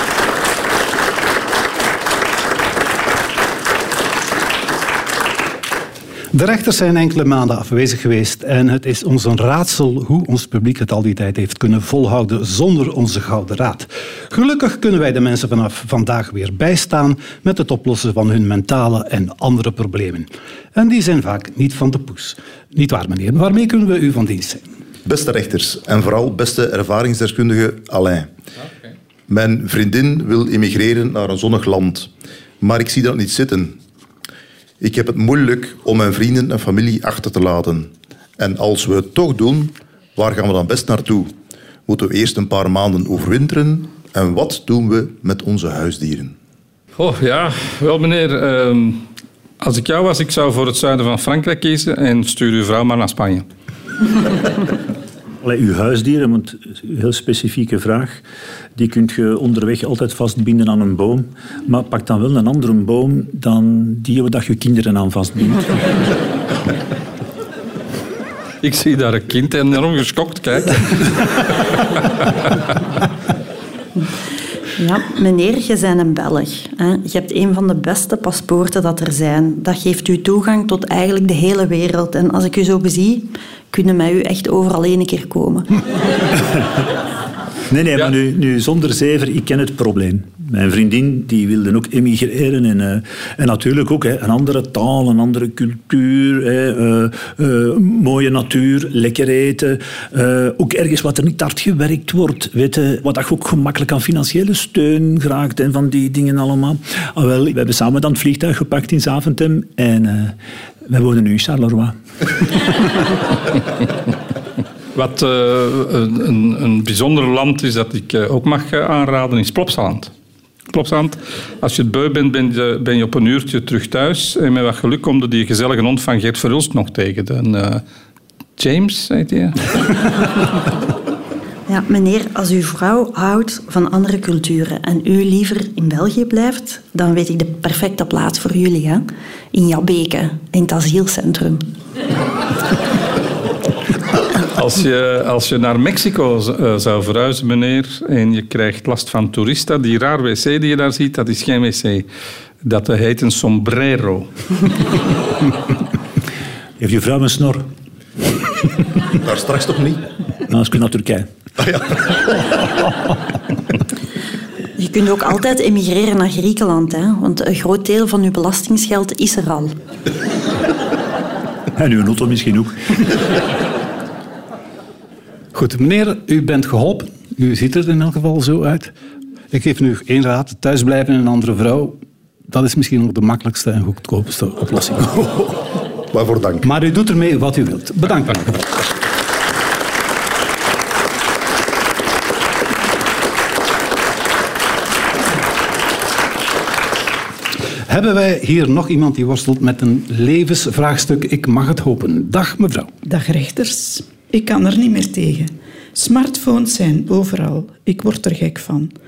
De rechters zijn enkele maanden afwezig geweest en het is ons een raadsel hoe ons publiek het al die tijd heeft kunnen volhouden zonder onze Gouden Raad. Gelukkig kunnen wij de mensen vanaf vandaag weer bijstaan met het oplossen van hun mentale en andere problemen. En die zijn vaak niet van de poes. Niet waar, meneer? Waarmee kunnen we u van dienst zijn? Beste rechters en vooral beste ervaringsdeskundige Alain. Okay. Mijn vriendin wil immigreren naar een zonnig land, maar ik zie dat niet zitten. Ik heb het moeilijk om mijn vrienden en familie achter te laten. En als we het toch doen, waar gaan we dan best naartoe? Moeten we eerst een paar maanden overwinteren? En wat doen we met onze huisdieren? Oh ja, wel meneer. Uh, als ik jou was, ik zou voor het zuiden van Frankrijk kiezen en stuur uw vrouw maar naar Spanje. Allee, uw huisdieren, want een heel specifieke vraag, die kunt je onderweg altijd vastbinden aan een boom. Maar pak dan wel een andere boom dan die waar je kinderen aan vastbindt. Ik zie daar een kind enorm geschokt kijken. Ja, meneer, je bent een Belg. Hè. Je hebt een van de beste paspoorten dat er zijn. Dat geeft u toegang tot eigenlijk de hele wereld. En als ik u zo bezie, kunnen met u echt overal één keer komen. Nee, nee, maar nu, nu zonder zever, ik ken het probleem. Mijn vriendin die wilde ook emigreren en, uh, en natuurlijk ook hè, een andere taal, een andere cultuur, hè, uh, uh, mooie natuur, lekker eten. ook ergens wat er niet hard gewerkt wordt. Weet je, wat je ook gemakkelijk aan financiële steun geraakt en van die dingen allemaal. Ah, wel, we hebben samen dan het vliegtuig gepakt in Zaventem en wij wonen nu in Charleroi. Wat uh, een, een bijzonder land is dat ik uh, ook mag uh, aanraden, is Plopsaland. Plopsaland, als je het beu bent, ben je, ben je op een uurtje terug thuis. En met wat geluk komt er die gezellige hond van Geert Verhulst nog tegen. De, James, heet hij. Ja, meneer, als uw vrouw houdt van andere culturen en u liever in België blijft, dan weet ik de perfecte plaats voor jullie. Hè? In Jabeke, in het asielcentrum. Als je, als je naar Mexico eh, zou verhuizen, meneer, en je krijgt last van toeristen, die raar wc die je daar ziet, dat is geen wc. Dat heet een sombrero. Heeft je vrouw een snor? Daar straks toch niet? Nou, als ik naar Turkije. Ah, ja. Je kunt ook altijd emigreren naar Griekenland, hè? want een groot deel van uw belastingsgeld is er al. En uw auto misschien ook. Goed, meneer, u bent geholpen. U ziet er in elk geval zo uit. Ik geef nu één raad. Thuisblijven en een andere vrouw. Dat is misschien nog de makkelijkste en goedkoopste oplossing. Waarvoor dank. Maar u doet ermee wat u wilt. Bedankt. Hebben wij hier nog iemand die worstelt met een levensvraagstuk? Ik mag het hopen. Dag mevrouw. Dag rechters. Ik kan er niet meer tegen. Smartphones zijn overal. Ik word er gek van.